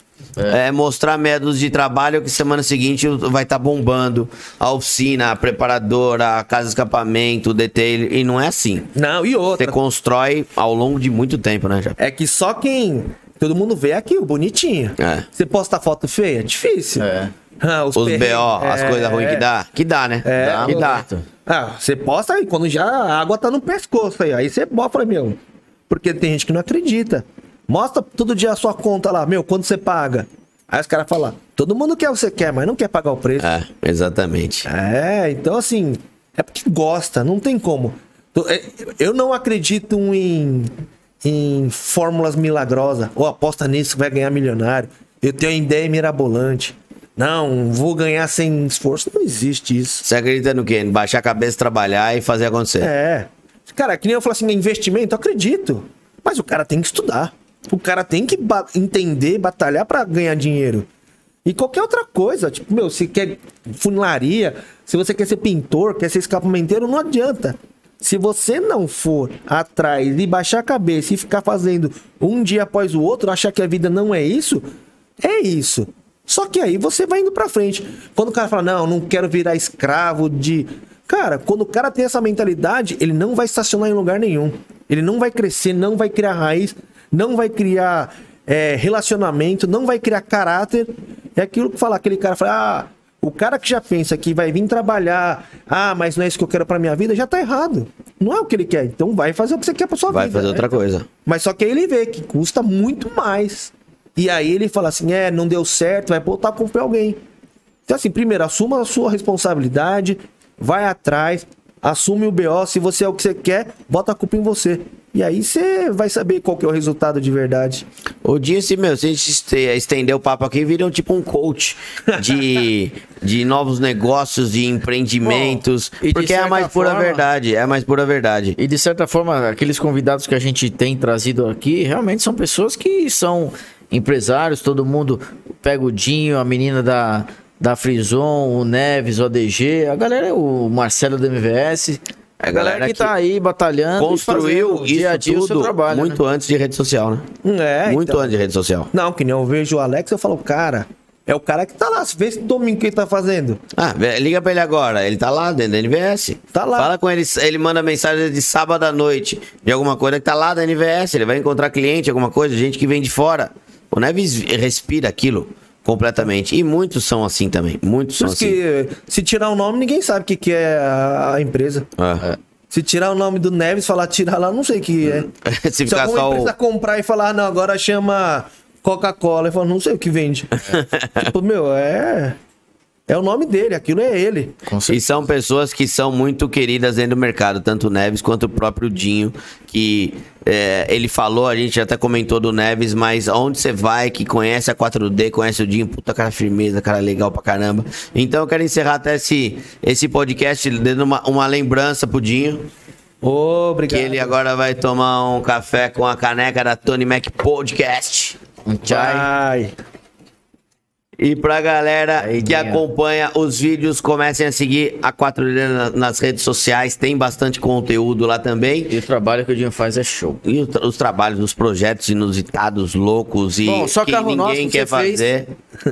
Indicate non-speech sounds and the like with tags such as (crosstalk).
é, mostrar métodos de trabalho que semana seguinte vai estar bombando a oficina, a preparadora, a casa de escapamento, o detail, e não é assim. Não, e Você outra. constrói ao longo de muito tempo, né, já? É que só quem. Todo mundo vê aqui, o bonitinho. É. Você posta foto feia? É difícil. É. Ah, Os BO, perrengues, as é, coisas ruins é. que dá, que dá, né? É, Dá, que dá. Muito. Ah, você posta aí, quando já a água tá no pescoço aí. Aí você bota, fala, meu. Porque tem gente que não acredita. Mostra todo dia a sua conta lá, meu, quando você paga. Aí os caras falam, todo mundo quer o que você quer, mas não quer pagar o preço. É, exatamente. É, então assim, é porque gosta, não tem como. Tô- é, Eu não acredito um em, em fórmulas milagrosas. Ou aposta nisso que vai ganhar milionário. Eu tenho ideia mirabolante. Não, vou ganhar sem esforço. Não existe isso. Você acredita no quê? Em baixar a cabeça, trabalhar e fazer acontecer. É. Cara, que nem eu falo assim, investimento, eu acredito. Mas o cara tem que estudar. O cara tem que ba- entender, batalhar pra ganhar dinheiro. E qualquer outra coisa, tipo, meu, se quer funilaria, se você quer ser pintor, quer ser escapamenteiro, não adianta. Se você não for atrás e baixar a cabeça e ficar fazendo um dia após o outro, achar que a vida não é isso, é isso. Só que aí você vai indo pra frente. Quando o cara fala, não, não quero virar escravo de. Cara, quando o cara tem essa mentalidade, ele não vai estacionar em lugar nenhum. Ele não vai crescer, não vai criar raiz, não vai criar é, relacionamento, não vai criar caráter. É aquilo que fala aquele cara, fala, ah, o cara que já pensa que vai vir trabalhar, ah, mas não é isso que eu quero pra minha vida, já tá errado. Não é o que ele quer. Então vai fazer o que você quer pra sua Vai vida. fazer é, outra né? então. coisa. Mas só que aí ele vê que custa muito mais. E aí ele fala assim: é, não deu certo, vai botar a culpa em alguém. Então, assim, primeiro, assuma a sua responsabilidade, vai atrás, assume o BO. Se você é o que você quer, bota a culpa em você. E aí você vai saber qual que é o resultado de verdade. O Dinho, se, meu, se a gente este- estender o papo aqui, vira um tipo um coach (laughs) de, de novos negócios, de empreendimentos. e de porque é a certa mais pura forma- verdade. É a mais pura verdade. E de certa forma, aqueles convidados que a gente tem trazido aqui realmente são pessoas que são empresários, todo mundo pega o Dinho, a menina da, da Frison, o Neves, o ADG, a galera, é o Marcelo do MVS. É A galera que, que tá aí batalhando. e fazendo Construiu dia a isso dia o seu tudo trabalho, né? muito antes de rede social, né? É, muito então. antes de rede social. Não, que nem eu vejo o Alex, eu falo, cara, é o cara que tá lá, vê esse domingo que ele tá fazendo. Ah, vé- liga pra ele agora. Ele tá lá dentro da NVS. Tá lá. Fala com ele, ele manda mensagem de sábado à noite de alguma coisa que tá lá da NVS. Ele vai encontrar cliente, alguma coisa, gente que vem de fora. O Neves vi- respira aquilo completamente. E muitos são assim também. Muitos Por são isso assim. que se tirar o nome, ninguém sabe o que, que é a a empresa. Ah. Se tirar o nome do Neves, falar tirar lá, não sei o que é. (laughs) Se ficar alguma só o- empresa comprar e falar, não, agora chama Coca-Cola, eu falo, não sei o (laughs) que vende. tipo, meu, é. É o nome dele, aquilo é ele. E são pessoas que são muito queridas dentro do mercado, tanto o Neves quanto o próprio Dinho, que é, ele falou, a gente até comentou do Neves, mas onde você vai que conhece a 4D, conhece o Dinho, puta cara firmeza, cara legal pra caramba. Então eu quero encerrar até esse, esse podcast dando uma, uma lembrança pro Dinho. Que Obrigado. ele agora vai tomar um café com a caneca da Tony Mac Podcast. Um Vai. E pra galera Aí, que Dinho. acompanha os vídeos, comecem a seguir a 4D na- nas redes sociais, tem bastante conteúdo lá também. E o trabalho que o Dinho faz é show. E o tra- os trabalhos, os projetos inusitados, loucos e Bom, só que carro ninguém nosso que quer você fez. fazer.